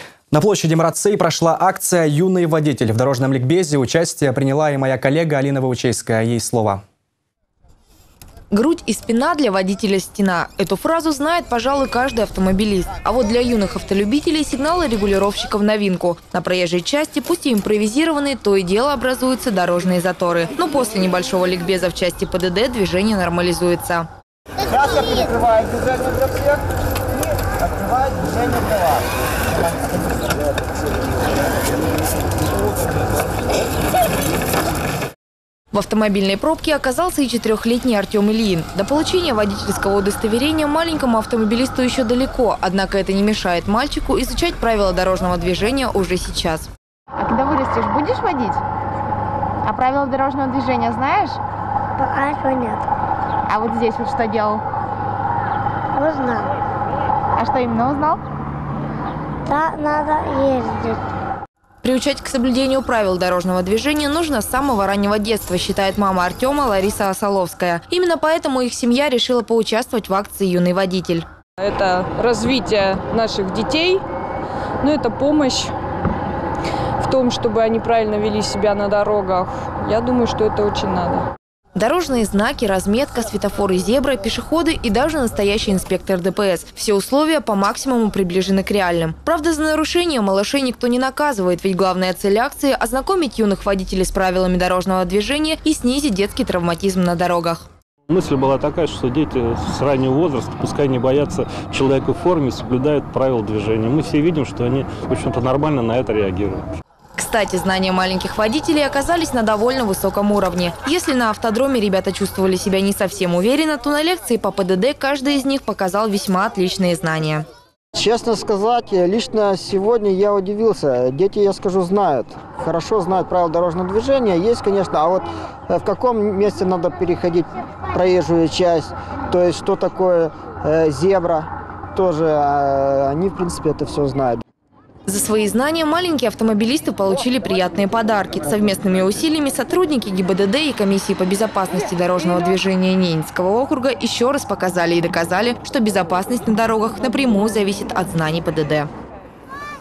На площади Марацей прошла акция «Юный водитель». В дорожном ликбезе участие приняла и моя коллега Алина Ваучейская. Ей слово. Грудь и спина для водителя стена. Эту фразу знает, пожалуй, каждый автомобилист. А вот для юных автолюбителей сигналы регулировщиков новинку. На проезжей части, пусть и импровизированные, то и дело образуются дорожные заторы. Но после небольшого ликбеза в части ПДД движение нормализуется. Сейчас я перекрываю движение для всех и открываю движение для вас. В автомобильной пробке оказался и четырехлетний Артем Ильин. До получения водительского удостоверения маленькому автомобилисту еще далеко, однако это не мешает мальчику изучать правила дорожного движения уже сейчас. А когда вырастешь, будешь водить? А правила дорожного движения знаешь? Пока что нет. А вот здесь вот что делал? Узнал. А что именно узнал? Да, надо ездить. Приучать к соблюдению правил дорожного движения нужно с самого раннего детства, считает мама Артема Лариса Осоловская. Именно поэтому их семья решила поучаствовать в акции «Юный водитель». Это развитие наших детей, но это помощь в том, чтобы они правильно вели себя на дорогах. Я думаю, что это очень надо. Дорожные знаки, разметка, светофоры зебра, пешеходы и даже настоящий инспектор ДПС. Все условия по максимуму приближены к реальным. Правда, за нарушение малышей никто не наказывает, ведь главная цель акции – ознакомить юных водителей с правилами дорожного движения и снизить детский травматизм на дорогах. Мысль была такая, что дети с раннего возраста, пускай не боятся человека в форме, соблюдают правила движения. Мы все видим, что они, в общем-то, нормально на это реагируют. Кстати, знания маленьких водителей оказались на довольно высоком уровне. Если на автодроме ребята чувствовали себя не совсем уверенно, то на лекции по ПДД каждый из них показал весьма отличные знания. Честно сказать, лично сегодня я удивился. Дети, я скажу, знают. Хорошо знают правила дорожного движения. Есть, конечно, а вот э, в каком месте надо переходить проезжую часть, то есть что такое э, зебра, тоже э, они, в принципе, это все знают. За свои знания маленькие автомобилисты получили приятные подарки. Совместными усилиями сотрудники ГИБДД и Комиссии по безопасности дорожного движения Ненецкого округа еще раз показали и доказали, что безопасность на дорогах напрямую зависит от знаний ПДД.